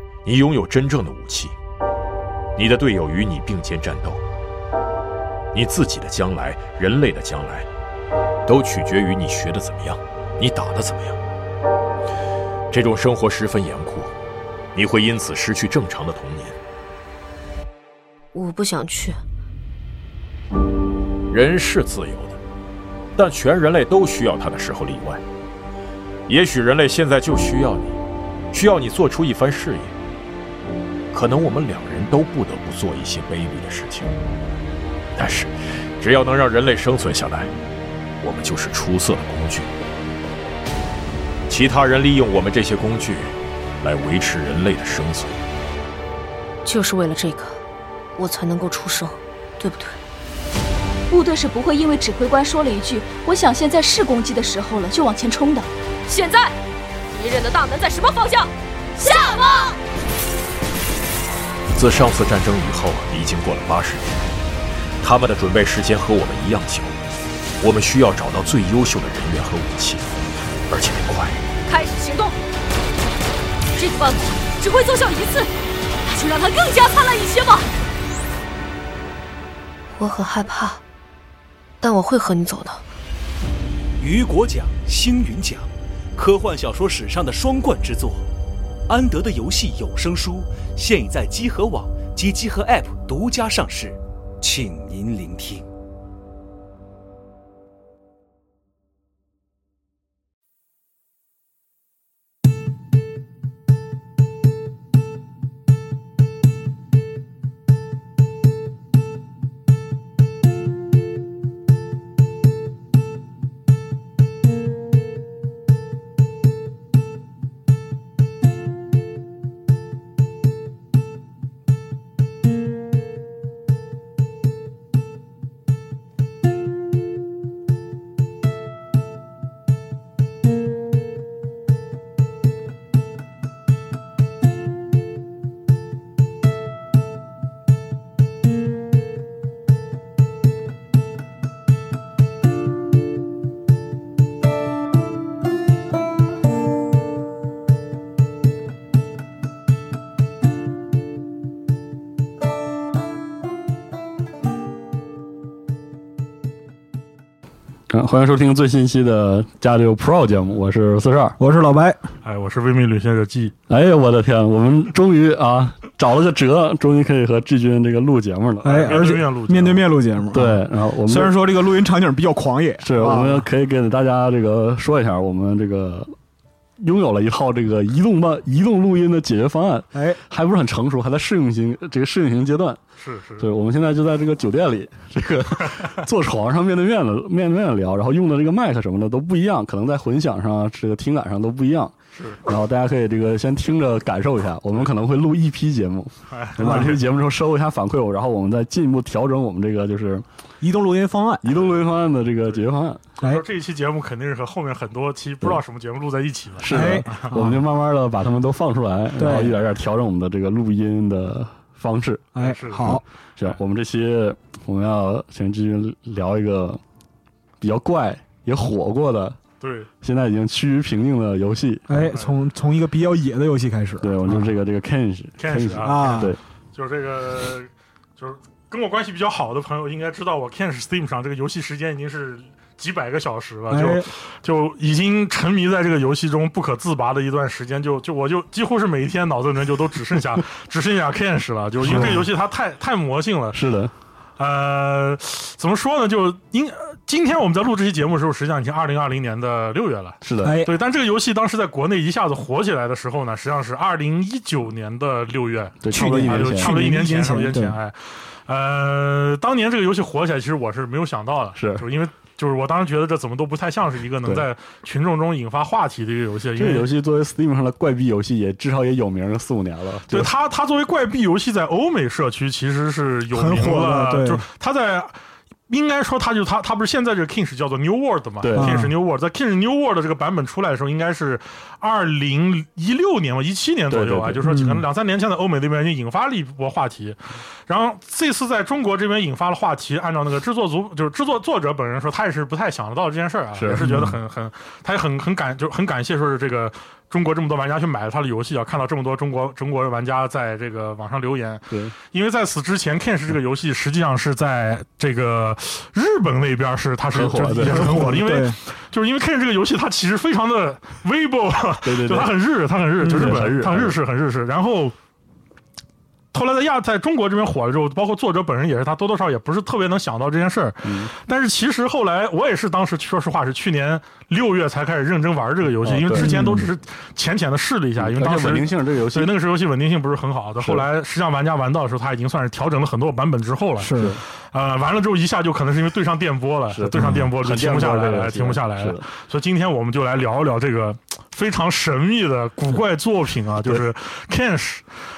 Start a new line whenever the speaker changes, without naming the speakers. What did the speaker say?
你拥有真正的武器，你的队友与你并肩战斗，你自己的将来，人类的将来，都取决于你学的怎么样，你打的怎么样。这种生活十分严酷，你会因此失去正常的童年。
我不想去。
人是自由的，但全人类都需要它的时候例外。也许人类现在就需要你，需要你做出一番事业。可能我们两人都不得不做一些卑鄙的事情，但是，只要能让人类生存下来，我们就是出色的工具。其他人利用我们这些工具，来维持人类的生存。
就是为了这个，我才能够出生，对不对？
部队是不会因为指挥官说了一句“我想现在是攻击的时候了”就往前冲的。现在，敌人的大门在什么方向？下方。
自上次战争以后，啊已经过了八十年，他们的准备时间和我们一样久。我们需要找到最优秀的人员和武器，而且得快。
开始行动。这个办法只会奏效一次，就让它更加灿烂一些吧。
我很害怕，但我会和你走的。
雨果奖、星云奖，科幻小说史上的双冠之作。安德的游戏有声书现已在积禾网及积禾 App 独家上市，请您聆听。
嗯欢迎收听最新一期的《加六 Pro》节目，我是四十二，
我是老白。
哎，我是微命旅行者 G。
哎呀，我的天，我们终于啊找了个辙，终于可以和志军这个录节目了。
哎，
呃
而且面对面录节目，
对。然后我们
虽然说啊这个录音场景比较狂野，
是我们可以给大家这个说一下，我们这个拥有了一套这个移动办移动录音的解决方案，
哎，
还不是很成熟，还在试用型这个试用型阶段。
是是，
对，我们现在就在这个酒店里，这个坐床上面对面的面对面的聊，然后用的这个麦克什么的都不一样，可能在混响上、啊这个听感上都不一样。
是，
然后大家可以这个先听着感受一下，我们可能会录一批节目，我们把这期节目之后收一下反馈我，然后我们再进一步调整我们这个就是
移动录音方案，哎
移动录音方案的这个解决方案。
我说这一期节目肯定是和后面很多期不知道什么节目录在一起的。
是
哎
的，我们就慢慢的把它们都放出来，然后一点点调整我们的这个录音的方式。
哎，
是
好，
是我们这期我们要请志军聊一个比较怪也火过的，
对，
现在已经趋于平静的游戏。
哎，
嗯
从从一个比较野的游戏开始，
对，我们就是这个这个 Kensh
Kensh 啊
啊，
对
就是这个，就是跟我关系比较好的朋友应该知道，我 Can Steam 上这个游戏时间已经是几百个小时了，
哎
啊就，就已经沉迷在这个游戏中不可自拔的一段时间，就就我就几乎是每一天脑子里面就都只剩下 只剩下 Can 了，就因为这个
啊
游戏它太太魔性了，
是的，
呃，怎么说呢？就应今天我们在录这期节目的时候，实际上已经二零二零年的六月了。
是的，
哎，
对，但这个游戏当时在国内一下子火起来的时候呢，实际上是二零一九年的六月，
对，
去
差不多一
年
啊，
年
就
前
差不多一年前，
一年前
差不多一年
对
前，哎，呃，当年这个游戏火起来，其实我是没有想到的，
是
就是因为就是我当时觉得这怎么都不太像是一个能
对
在群众中引发话题的一个游戏，因
这
为
个游戏作为 Steam 上的怪逼游戏，也至少也有名了四五年了。
对
就
它，它作为怪币游戏，在欧美社区其实是有
很
名
火的对
就是它在。应该说，它就它它不是现在这个 King 是叫做 New World 嘛？
对
，King 是
嗯
New World，在 King 是 New World 的这个版本出来的时候，应该是二零一六年吧，一七年左右
对对
啊，
对
就是说可能
嗯
两三年前在欧美那边就引发了一波话题，然后这次在中国这边引发了话题，按照那个制作组就是制作作者本人说，他也是不太想得到这件事儿啊，
是
也是觉得很很，他也很很感就是很感谢说是这个中国这么多玩家去买了他的游戏啊，看到这么多中国中国玩家在这个网上留言，
对，
因为在此之前，Ken 是这个游戏实际上是在这个日本那边是它是
很火
就是
对
也是很火的，因为
对
就是因为 Ken 这个游戏它其实非常的 Weibo，
对对
就
对
它，很日，它很日，就日
对很
本，
日
它很日式，很日式。然后后来在亚在中国这边火了之后，包括作者本人也是，他多多少少也不是特别能想到这件事儿。
嗯
但是其实后来我也是当时说实话是去年六月才开始认真玩这个游戏，
哦
因为
对
之前都只是浅浅的试了一下，因为
而
当
且
时
稳定性这个游戏
所以那个时候游戏稳定性不是很好的。
嗯是
后来实际上玩家玩到的时候，他已经算是调整了很多版本之后了。
是
呃，完了之后一下就可能是因为对上电波了，
是
对上电波就
很
停不下来
电波
了，
的
停不下来
是
了
的。
所以今天我们就来聊一聊这个非常神秘的古怪作品啊，就是 Kensh。